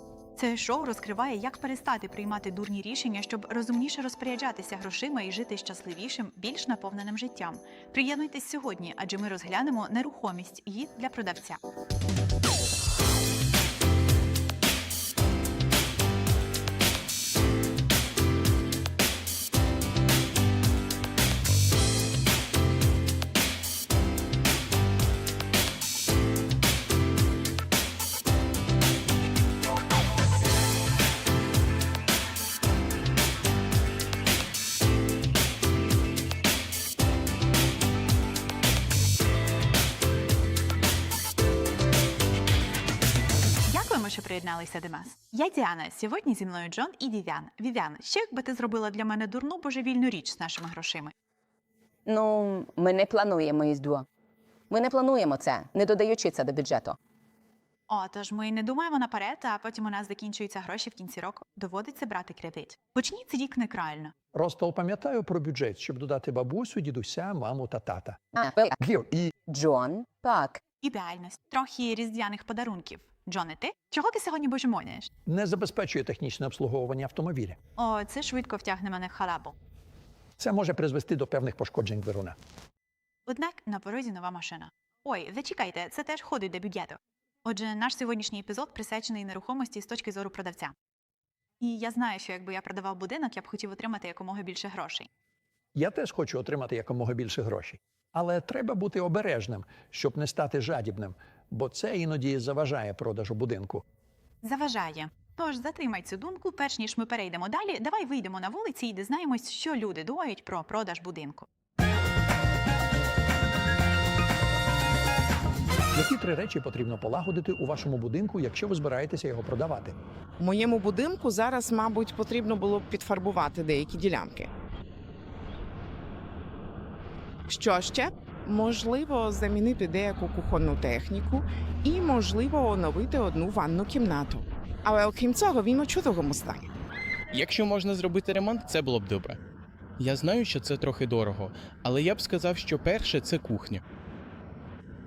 Це шоу розкриває, як перестати приймати дурні рішення, щоб розумніше розпоряджатися грошима і жити щасливішим, більш наповненим життям. Приєднуйтесь сьогодні, адже ми розглянемо нерухомість її для продавця. Що приєдналися до нас. Я Діана. Сьогодні зі мною Джон і Вів'ян. Вів'ян, що якби ти зробила для мене дурну божевільну річ з нашими грошима? Ну, ми не плануємо їзду. Ми не плануємо це, не додаючи це до бюджету. О, тож ми не думаємо наперед, а потім у нас закінчуються гроші в кінці року. Доводиться брати кредит. Почніть цей рік неправильно. Розтол пам'ятаю про бюджет, щоб додати бабусю, дідуся, маму та тата. А, і Джон, так. Ідеальність, трохи різдвяних подарунків. Джоне, ти? Чого ти сьогодні божемониш? не забезпечує технічне обслуговування автомобіля. О, це швидко втягне мене в халабу. Це може призвести до певних пошкоджень двигуна. Однак на порозі нова машина. Ой, зачекайте, це теж входить до бюджету. Отже, наш сьогоднішній епізод присвячений нерухомості з точки зору продавця. І я знаю, що якби я продавав будинок, я б хотів отримати якомога більше грошей. Я теж хочу отримати якомога більше грошей. Але треба бути обережним, щоб не стати жадібним, бо це іноді заважає продажу будинку. Заважає. Тож затримай цю думку, перш ніж ми перейдемо далі. Давай вийдемо на вулиці і дізнаємось, що люди думають про продаж будинку. Які три речі потрібно полагодити у вашому будинку, якщо ви збираєтеся його продавати? У моєму будинку зараз, мабуть, потрібно було б підфарбувати деякі ділянки. Що ще? Можливо, замінити деяку кухонну техніку і, можливо, оновити одну ванну кімнату. Але окрім цього, він у чудовому стані. Якщо можна зробити ремонт, це було б добре. Я знаю, що це трохи дорого, але я б сказав, що перше це кухня.